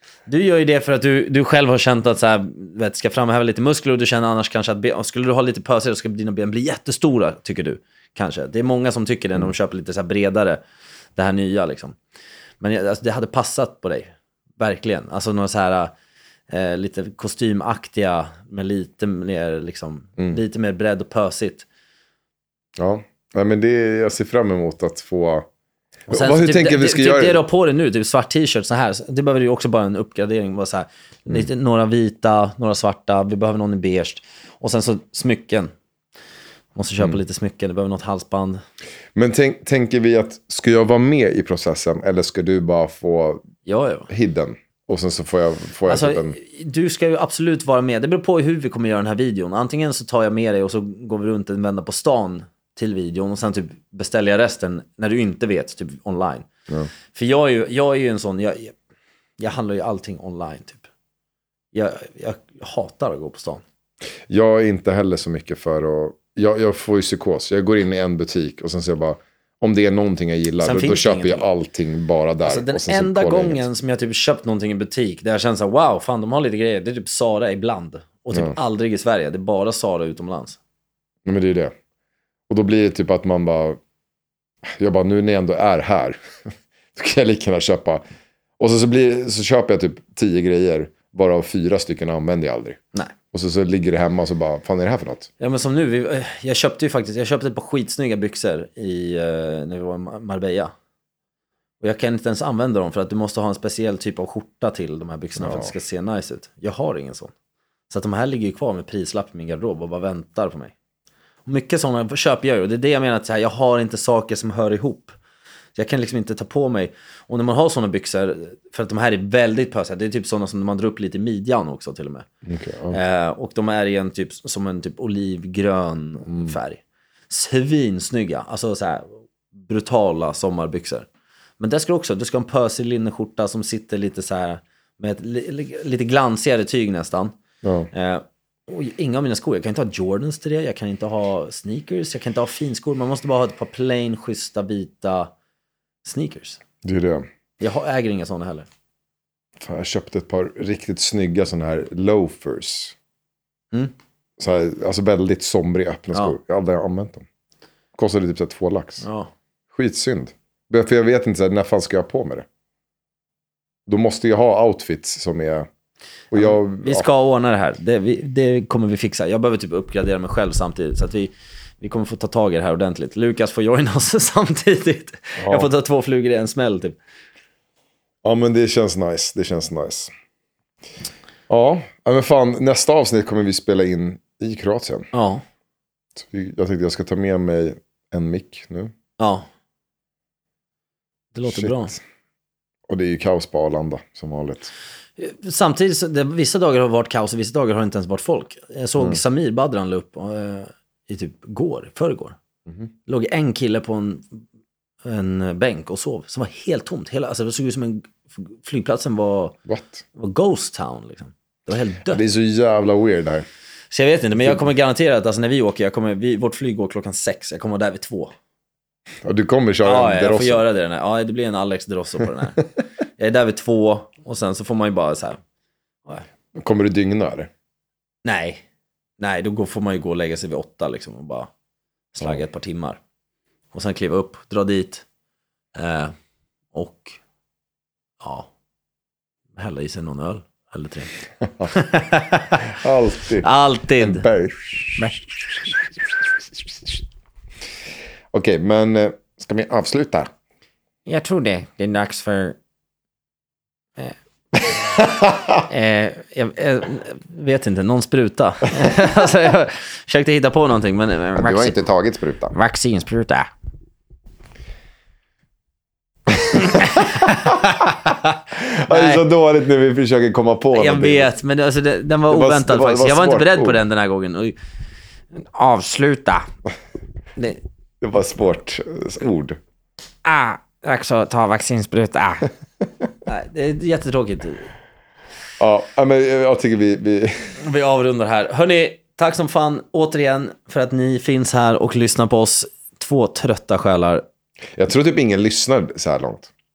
Du gör ju det för att du, du själv har känt att så här, vet, ska framhäva lite muskler och du känner annars kanske att ben, skulle du ha lite pösigare så ska dina ben bli jättestora, tycker du. Kanske. Det är många som tycker det när de köper lite så bredare, det här nya liksom. Men alltså, det hade passat på dig, verkligen. Alltså några så här eh, lite kostymaktiga med lite mer, liksom, lite mer bredd och pösigt. ja. Nej, men det, jag ser fram emot att få... Och sen Vad, hur typ, tänker det, vi ska typ göra? det du har på dig nu, typ svart t-shirt så här, det behöver ju också bara en uppgradering. Bara så här, Mm. lite, några vita, några svarta, vi behöver någon i beige. Och sen så smycken. Måste Mm. köpa lite smycken, du behöver något halsband. Men tänk, tänker vi att, ska jag vara med i processen eller ska du bara få Ja, ja. hidden? Och sen så får jag, får jag Alltså, typ en... du ska ju absolut vara med. Det beror på hur vi kommer göra den här videon. Antingen så tar jag med dig och så går vi runt en vända på stan till videon och sen typ beställer jag resten när du inte vet, typ online. Ja. För jag är ju, jag är ju en sån, jag, jag, handlar ju allting online typ. Jag, jag hatar att gå på stan. Jag är inte heller så mycket för att... Jag, jag får ju psykos. Jag går in i en butik och sen så jag bara... Om det är någonting jag gillar, Sen då, då köper jag allting bara där. Alltså den enda gången inget. som jag typ köpt någonting i butik där jag känner så här, wow, fan de har lite grejer, det är typ Sara ibland. Och typ Ja. aldrig i Sverige, det är bara Sara utomlands. Men det är det. Och då blir det typ att man bara... Jag bara, nu när jag ändå är här. då kan jag lika gärna köpa. Och så, så, blir, så köper jag typ tio grejer. Varav fyra stycken använder jag aldrig. Nej. Och så, så ligger det hemma och så bara, fan är det här för något? Ja men som nu, vi, jag köpte ju faktiskt, jag köpte ett par skitsnygga byxor i, eh, när vi var i Mar- Marbella. Och jag kan inte ens använda dem för att du måste ha en speciell typ av skjorta till de här byxorna för att det ska se nice ut. Jag har ingen sån. Så att de här ligger ju kvar med prislapp i min garderob och bara väntar på mig. Mycket sådana köper jag ju och det är det jag menar att så här, jag har inte saker som hör ihop. Så jag kan liksom inte ta på mig, och när man har sådana byxor, för att de här är väldigt pösiga, det är typ sådana som man drar upp lite i midjan också till och med. Okej, ja. Eh, och de är i en typ, som en typ olivgrön Mm. färg. Svinsnygga, alltså så här brutala sommarbyxor. Men det ska du också, du ska ha en pösig linneskjorta som sitter lite så här med ett li, lite glansigare tyg nästan. Ja. Eh, och inga av mina skor, jag kan inte ha Jordans till det, jag kan inte ha sneakers, jag kan inte ha finskor. Man måste bara ha ett par plain, schyssta, vita sneakers. Det är det. Jag äger inga sådana heller. Fan, jag köpte ett par riktigt snygga sådana här loafers. Mm. Så här, alltså väldigt somriga öppna Ja. skor. Jag har aldrig använt dem. Kostade typ så två lax. Ja. Skitsynd. För jag vet inte, så här, när fan ska jag ha på mig det? Då måste jag ha outfits som är... Och jag, Vi ska ordna det här. Det, vi, det kommer vi fixa. Jag behöver typ uppgradera mig själv samtidigt. Så att vi, vi kommer få ta tag i det här ordentligt. Lukas får joina oss samtidigt. Ja. Jag får ta två flugor i en smäll typ. Ja, men det känns nice. Det känns nice. Ja, ja, men fan, nästa avsnitt kommer vi spela in i Kroatien. Ja. Så Jag tänkte jag ska ta med mig en mick nu. Ja. Det låter Shit. bra. Och det är ju kaos på Arlanda, som vanligt. Samtidigt, det, vissa dagar har varit kaos och vissa dagar har det inte ens varit folk. Jag såg Mm. Samir Badran la upp eh, i typ går, förrgår. Mhm. låg en kille på en, en bänk och sov. Som var helt tomt. Hela, alltså det såg ut som en... Flygplatsen var, What? var ghost town liksom. Det var helt dött. Det är så jävla weird här. Så jag vet inte, men jag kommer garantera att alltså, när vi åker, jag kommer, vi, vårt flyg går klockan sex, jag kommer vara där vid två. Ja, du kommer köra Ja, en jag får Derosso. göra det. Den här. Ja, det blir en Alex Derosso på den här. jag är där vid två Och sen så får man ju bara så här, Kommer du dygna eller? nej, nej, då går, får man ju gå och lägga sig vid åtta liksom och bara slagga Ja. ett par timmar. Och sen kliva upp, dra dit eh, och ja, hälla i sig någon öl eller tre. Alltid. Alltid. Okej, men eh, ska vi avsluta? Jag tror det. Det är dags för... Eh, jag, jag vet inte, någon spruta. alltså, jag försökte hitta på någonting men... eh, Du har inte tagit sprutan. Vaccinspruta. Det är så dåligt när vi försöker komma på Jag någonting. vet, men alltså, det, den var Det var- oväntad det var- det faktiskt. var jag var inte beredd på den den här gången. Avsluta. det, Det var svårt ord. Ah, att ta vaccinspruta. nej, det är jättetråkigt. Ja, men jag tycker vi... vi... Vi avrundar här. Hörni, tack som fan återigen för att ni finns här och lyssnar på oss. Två trötta själar. Jag tror typ ingen lyssnar så här långt.